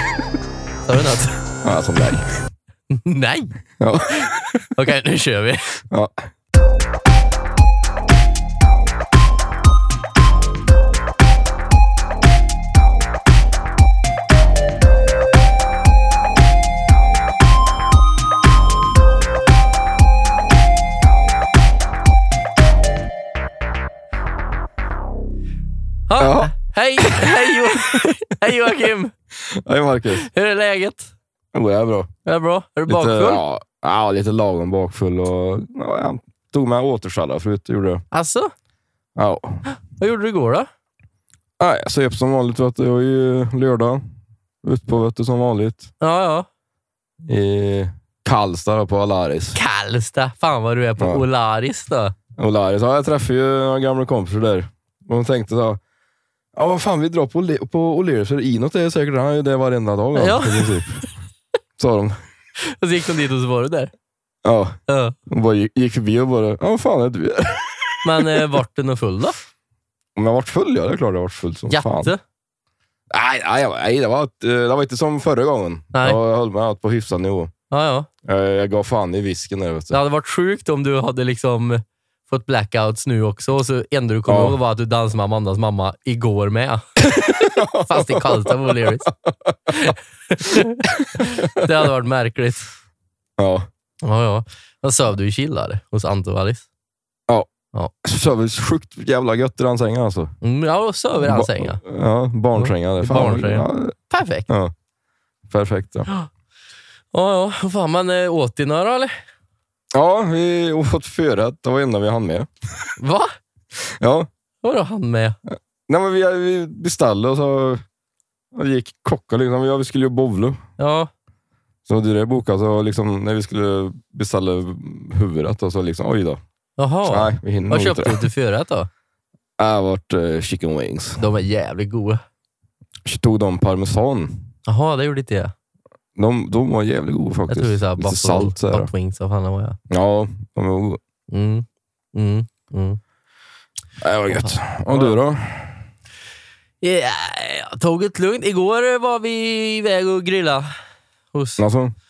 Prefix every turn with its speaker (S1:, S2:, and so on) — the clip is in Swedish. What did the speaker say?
S1: Sa du något?
S2: Ja, som dig.
S1: Nej.
S2: Ja.
S1: Okej, nu kör vi.
S2: Ja.
S1: hej Joakim.
S2: Hej Marcus.
S1: Hur är läget?
S2: Jo, jag är bra.
S1: Är det bra? Är du
S2: Lite,
S1: bakfull?
S2: ja, ja, lite lagom bakfull. Och, ja, jag tog med återställare förut. Gjorde jag.
S1: Alltså,
S2: Ja.
S1: vad gjorde du igår då?
S2: Nej, jag söp som vanligt. Vet du. Det var ju lördag. Ut på vet du, som vanligt.
S1: Ja, ja.
S2: I Karlstad då, på Alaris.
S1: Karlstad. Fan vad du är på
S2: Ja.
S1: Olaris då.
S2: Olaris. Ja, jag träffade ju några gamla kompisar där. Och de tänkte så Ja, vad fan, vi drar på, Ole- på O'Learys för Inot är säkert han är ju där varenda dag.
S1: Ja.
S2: i princip. Sa de.
S1: Och så gick de dit och så var du där.
S2: Ja,
S1: Ja.
S2: de bara gick, gick förbi och bara, ja vad fan är du?
S1: Men eh, vart du nog full då?
S2: Om jag varit full, ja det är klart jag varit full som fan.
S1: Jätte?
S2: Nej, nej, jag- nej det, var, ett- eh, det var inte som förra gången.
S1: Nej.
S2: Jag höll mig på hyfsad nivå.
S1: Ja, ja.
S2: Jag, jag gav fan i visken där. Vet du.
S1: Det hade varit sjukt om du hade liksom fått blackouts nu också och så enda du kommer
S2: Ja.
S1: ihåg var att du dansade med Amandas mamma igår med. Fast i Karlstad på O'Learys. det hade varit märkligt.
S2: Ja.
S1: Ja, ja. Vad söv du i Killare hos Anton och Alice?
S2: Så sov vi sjukt jävla gött i den sängen alltså.
S1: Mm, ja, söv i den
S2: Ba-
S1: sängen.
S2: Ja, barnsängen.
S1: Barnsängen.
S2: Ja,
S1: Perfekt.
S2: ja. Perfekt. Ja.
S1: Ja, ja. Fan, men äh, åt ni några eller?
S2: Ja, vi åt förrätt. Det var det enda vi hann med.
S1: Va?
S2: Ja.
S1: Vadå han med?
S2: Nej, men vi, vi beställde och så och det gick kocka liksom. Ja, vi skulle ju bowla.
S1: Ja,
S2: Så det där bokade så liksom, när vi skulle beställa huvudet och så liksom, oj då.
S1: jaha.
S2: Nej, vi hinner
S1: Vad
S2: nog inte
S1: köpte
S2: det.
S1: du till förrätt då?
S2: Det har varit eh, chicken wings.
S1: De är jävligt goda.
S2: Tog de parmesan.
S1: Jaha, det gjorde inte jag.
S2: De, de var jävligt goda
S1: Jag
S2: faktiskt.
S1: tror det är såhär
S2: Lite
S1: buffalo,
S2: salt så här.
S1: butt wings. Vad fan det var jag.
S2: Ja, de var goda.
S1: Mm. Mm. Mm.
S2: Det var gött. Och du då?
S1: Yeah, jag tog det lugnt. Igår var vi iväg och grilla hos
S2: Alltså,